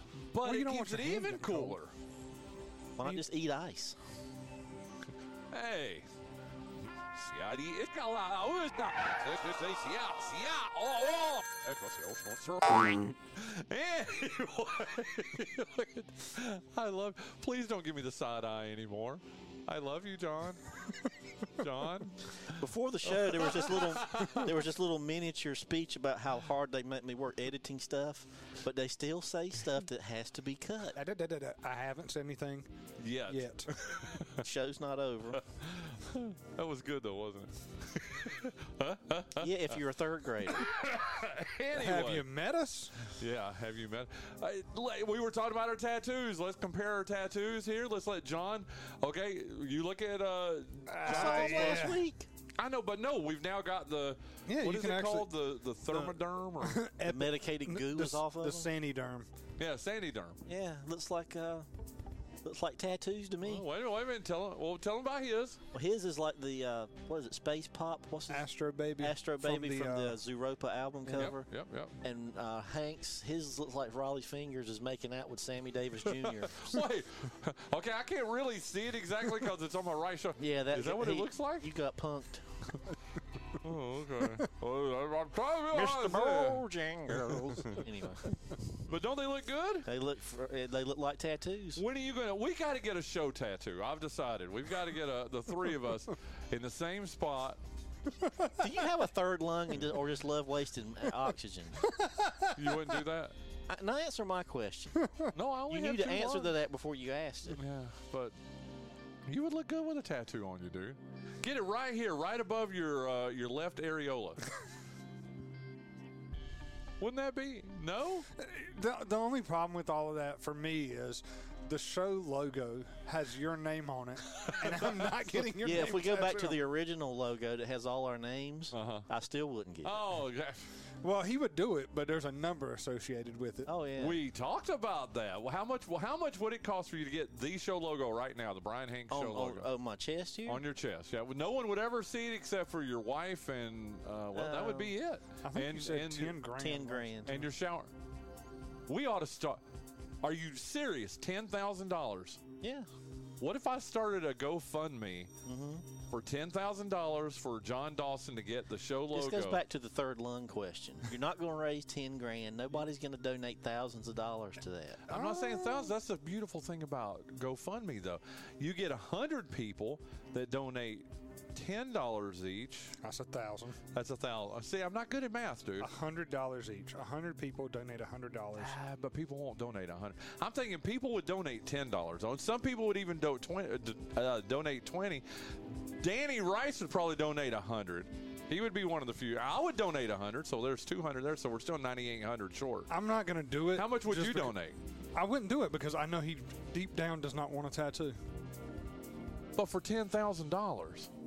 but Well, you it don't keeps want it your hand even getting cold. cooler. Why not just eat ice? Hey. Siadi Ikala Uta. This is a Sia- Sia- oh, oh. It was the ocean surf. Anyway, I love. Please don't give me the side eye anymore. I love you, John. John. Before the show, there was this little there was this little miniature speech about how hard they make me work editing stuff, but they still say stuff that has to be cut. I did- did- did- I haven't said anything Yes. yet. Show's not over. That was good though, wasn't Yeah, if you're a third grader. it? Anyway. Have you met us? Yeah, have you met? I, le- we were talking about our tattoos. Let's compare our tattoos here. Let's let John. Okay, you look at. Uh, I Saw him last week. I know, but no, we've now got the. Yeah, what you is can it actually- called? The the thermoderm or The medicated goo the, was off of the him. sandy derm. yeah, sandy derm. Yeah, looks like uh, looks like tattoos to me. Oh, wait a minute, wait a minute. Tell him. Well, tell him about his. Well, his is like the uh, what is it? Space Pop. What's his Astro baby. Astro Baby from the, uh, Zuropa album cover. Yep, yep, And uh, Hanks, his looks like Raleigh Fingers is making out with Sammy Davis Jr. yep. Wait. okay, I can't really see it exactly because it's on my right shoulder. yeah, that is that what he- it looks like? You got punked, Oh, okay. Oh, I'm trying to be honest here. Bojangles. anyway, But don't they look good? they look for, uh, they look like tattoos. When are you gonna? We got to get a show tattoo. I've decided. We've got to get a, the three of us in the same spot. Do you have a third lung and, or just love wasting oxygen? You wouldn't do that. I, now answer my question. No, I only You have need to two answer lungs. to that before you asked it. Yeah, but you would look good with a tattoo on you, dude. Get it right here, right above your uh, your left areola. Wouldn't that be no? the, the only problem with all of that for me is the show logo has your name on it, and I'm not getting your Yeah, name. if we go back to tattooed the original logo that has all our names, I still wouldn't get it. Uh-huh. Oh, yeah. on- well, he would do it, but there's a number associated with it. Oh yeah. we talked about that. Well, how much? Well, how much would it cost for you to get the show logo right now, the Brian Hanks on, show on, uh, logo? on my chest here. on your chest. Yeah, no one would ever see it except for your wife, and uh, well, that would be it. Oh. I think and, you said and ten your, grand. Ten grand. and your shower. We ought to start. Are you serious? Ten thousand dollars. yeah. What if I started a GoFundMe Mm-hmm. for ten thousand dollars for John Dawson to get the show logo? This goes back to the third lung question. You're not going to raise ten grand. Nobody's going to donate thousands of dollars to that. I'm not saying Oh. thousands. That's the beautiful thing about GoFundMe, though. You get a hundred people that donate ten dollars each. That's a thousand. That's a thousand. See, I'm not good at math, dude. A hundred dollars each. A hundred people donate a hundred dollars. Ah, but people won't donate a hundred. I'm thinking people would donate ten dollars. Some people would even do 20, uh, d- uh, donate twenty. Danny Rice would probably donate a hundred. He would be one of the few. I would donate a hundred, so there's two hundred there. So we're still ninety eight hundred short. I'm not going to do it. How much would just you because- donate? I wouldn't do it because I know he deep down does not want a tattoo. But for ten thousand dollars,